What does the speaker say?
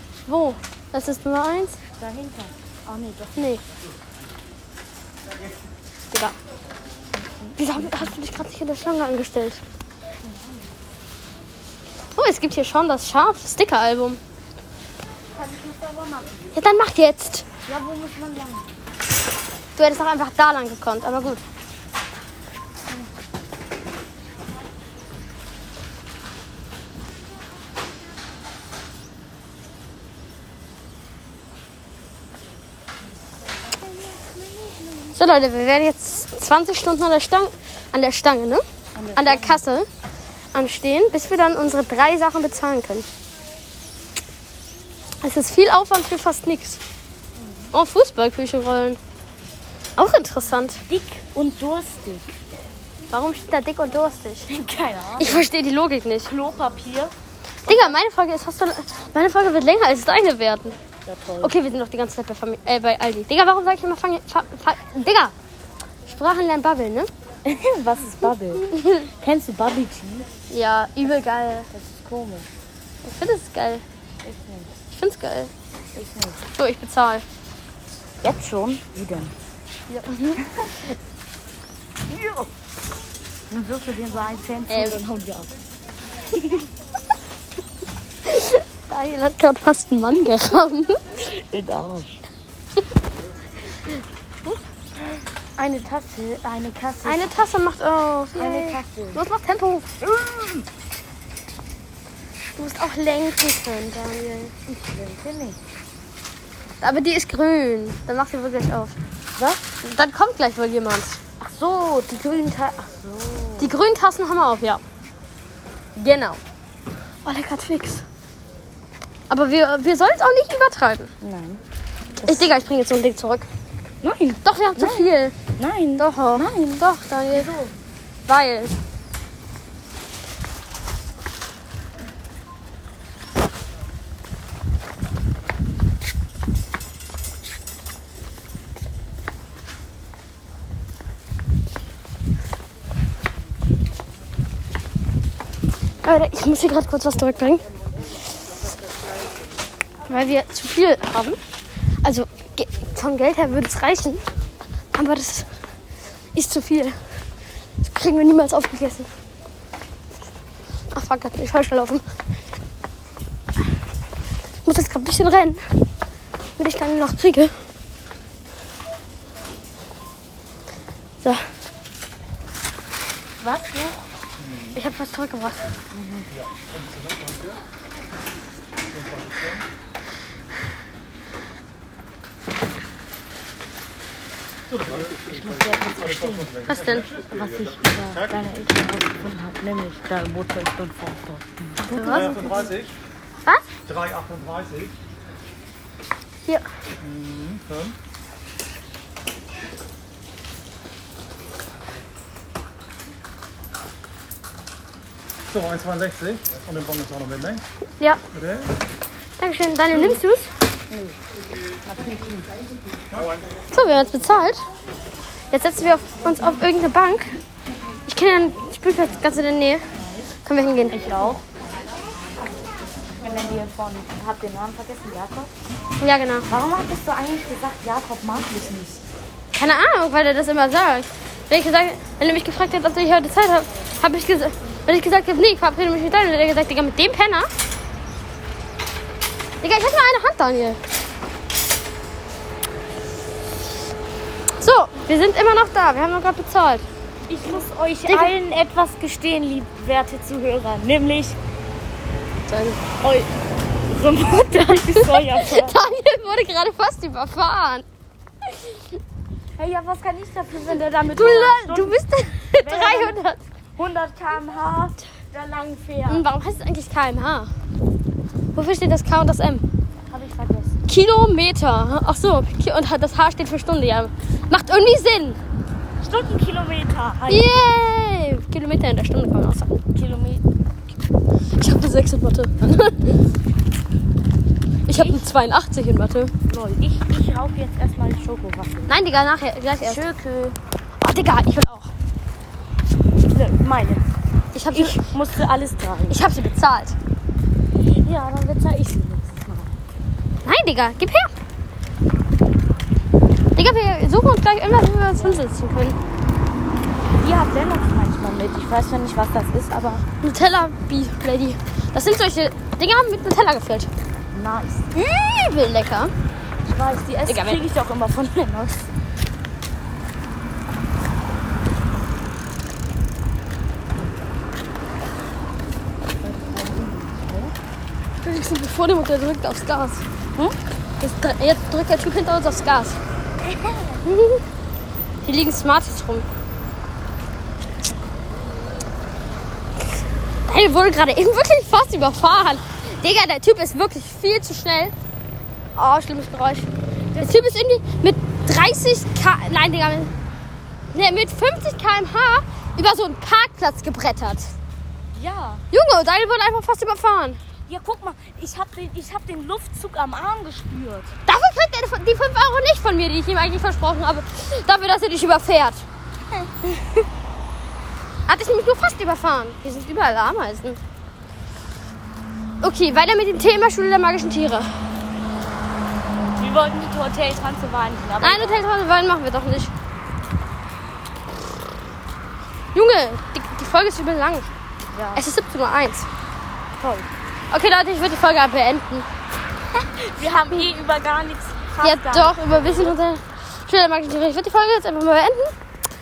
Wo? Das ist Nummer 1? Dahinter. Ah, nee, doch. Nee. Digga. Wieso hab- hast du dich gerade nicht in der Schlange angestellt? Oh, es gibt hier schon das Scharf-Sticker-Album. Kann ich nicht sauber machen. Ja, dann mach jetzt. Ja, wo muss man lang? Du hättest auch einfach da lang gekonnt, aber gut. So Leute, wir werden jetzt 20 Stunden an der Stange, an der Stange, ne? An der Kasse anstehen, bis wir dann unsere drei Sachen bezahlen können. Es ist viel Aufwand für fast nichts. Oh, Fußballküchenrollen. Auch interessant. Dick und durstig. Warum steht da dick und durstig? Keine Ahnung. Ich verstehe die Logik nicht. Klopapier. Digga, meine Frage ist, hast du, meine Frage wird länger als deine werden. Ja, toll. Okay, wir sind doch die ganze Zeit bei, Famili äh, bei Aldi. Digga, warum sag ich immer Fange, fa, fa, Digga! Sprachen lernen Bubble, ne? Was ist Bubble? Kennst du Bubble Tea? Ja, übel geil. Das ist komisch. Ich finde es geil. Ich nicht. Ich find's geil. Ich nicht. So, ich bezahle. Jetzt schon? Wie denn? Ja. ja. Dann wirfst du dir so einen Fan Ähm. ähm. und hauen die ab. Daniel hat gerade fast einen Mann gerammt. In Arsch. Eine Tasse, eine Kasse. Eine Tasse macht auf. Eine Yay. Tasse. Los, mach Tempo. Du musst auch lenken können, Daniel. Finde ich. Aber die ist grün. Dann mach sie wohl gleich auf. Was? Dann kommt gleich wohl jemand. Ach so, die grünen Tassen. Ach so. Die grünen Tassen haben wir auf, ja. Genau. Oh, lecker Twix. Aber wir, wir sollen es auch nicht übertreiben. Nein. Ich, Digga, ich bringe jetzt so ein Ding zurück. Nein. Doch, wir haben zu viel. Nein. Doch. Nein. Doch, Daniel. Weil. Alter, ich muss hier gerade kurz was zurückbringen. Weil wir zu viel haben. Also ge- vom Geld her würde es reichen. Aber das ist zu viel. Das kriegen wir niemals aufgegessen. Ach fuck, hat mich falsch gelaufen. Ich muss jetzt gerade ein bisschen rennen, damit ich dann noch kriege. So, Was? Ja? ich habe was zurückgebracht. Was denn? Was ich über deine Eltern herausgefunden habe, nämlich deine Mutter ist ein Vater. 338. Was? 338. Hier. Hm? So, 1,62. Und den Bon ist auch noch mitnehmen. Ja, Bitte. Dankeschön. Daniel, nimmst du's? So, wir haben jetzt bezahlt. Jetzt setzen wir auf, uns auf irgendeine Bank. Ich kenne ja einen Spielplatz ganz in der Nähe. Können wir hingehen? Ich auch. Wenn ihr von, habt den Namen vergessen, Jakob? Ja, genau. Warum hattest du eigentlich gesagt, Jakob mag mich nicht? Keine Ahnung, weil er das immer sagt. Wenn, ich gesagt, wenn er mich gefragt hat, ob ich heute Zeit habe, habe ich gesagt, wenn ich gesagt habe, nee, ich verabrede mich mit Daniel, hat er gesagt, Digga, mit dem Penner? Digga, ich hätte nur eine Hand, Daniel. So, wir sind immer noch da. Wir haben noch gerade bezahlt. Ich muss euch Digga. allen etwas gestehen, lieb werte Zuhörer. Nämlich, sein. Eure Mutter ist so ja voll. Daniel wurde gerade fast überfahren. Hey, ja, was kann ich dafür, wenn der damit Du, lol, du Stunden- bist 300. 100 km/h da lang fährt? Hm, Warum heißt es eigentlich kmh? Wofür steht das K und das M? Hab ich vergessen. Kilometer. Ach so, Ki- und das H steht für Stunde, ja. Macht irgendwie Sinn. Stundenkilometer. Halt. Yay! Kilometer in der Stunde also. kann man auch sagen. Kilometer. Ich habe eine 6 in Mathe. Ich habe eine 82 in Mathe. Lol. Ich, ich rauche jetzt erstmal einen Schokowaffeln. Nein, Digga, nachher, gleich erst. Schökel. Oh, Digga, ich will auch. Ne, Meine. Ich habe Ich sie, musste alles tragen. ich hab sie bezahlt. Ja, dann bezahle ich sie nächstes Mal. Nein, Digga, gib her. Digga, wir suchen uns gleich immer, wo wir uns hinsetzen können. Die hat Lennox manchmal mit. Ich weiß ja nicht, was das ist, aber Nutella Bee Lady. Das sind solche Dinger mit Nutella gefüllt. nice. Übel lecker. Ich weiß, die Essen Egal, kriege ich doch immer von Lennox. Felix, bevor der Mutter drückt aufs Gas. Hm? Jetzt, dr- jetzt drückt der Typ hinter uns aufs Gas. Hier liegen Smarties rum. Daniel wurde gerade eben wirklich fast überfahren. Digga, der Typ ist wirklich viel zu schnell. Oh, schlimmes Geräusch. Der Typ ist irgendwie mit 30 K. Nein, Digga. mit- Nee, mit 50 km/h über so einen Parkplatz gebrettert. Ja. Junge, Daniel wurde einfach fast überfahren. Ja, guck mal, ich hab den, ich hab den Luftzug am Arm gespürt. Dafür kriegt er die 5 Euro nicht von mir, die ich ihm eigentlich versprochen habe. Dafür, dass er dich überfährt. Hat ich mich nur fast überfahren. Hier sind überall Ameisen. Okay, weiter mit dem Thema Schule der magischen Tiere. Wir wollten die Hoteltanze wahrnehmen, aber Nein, Hotel Wein machen wir doch nicht. Junge, die, die Folge ist übel lang. Ja. Es ist 17.01 Uhr. toll. Okay, Leute, ich würde die Folge beenden. Wir haben eh über gar nichts. fast Ja, gar nichts. doch, über Wissen und dann- Schön, dann mag ich die Rede. Ich würde die Folge jetzt einfach mal beenden.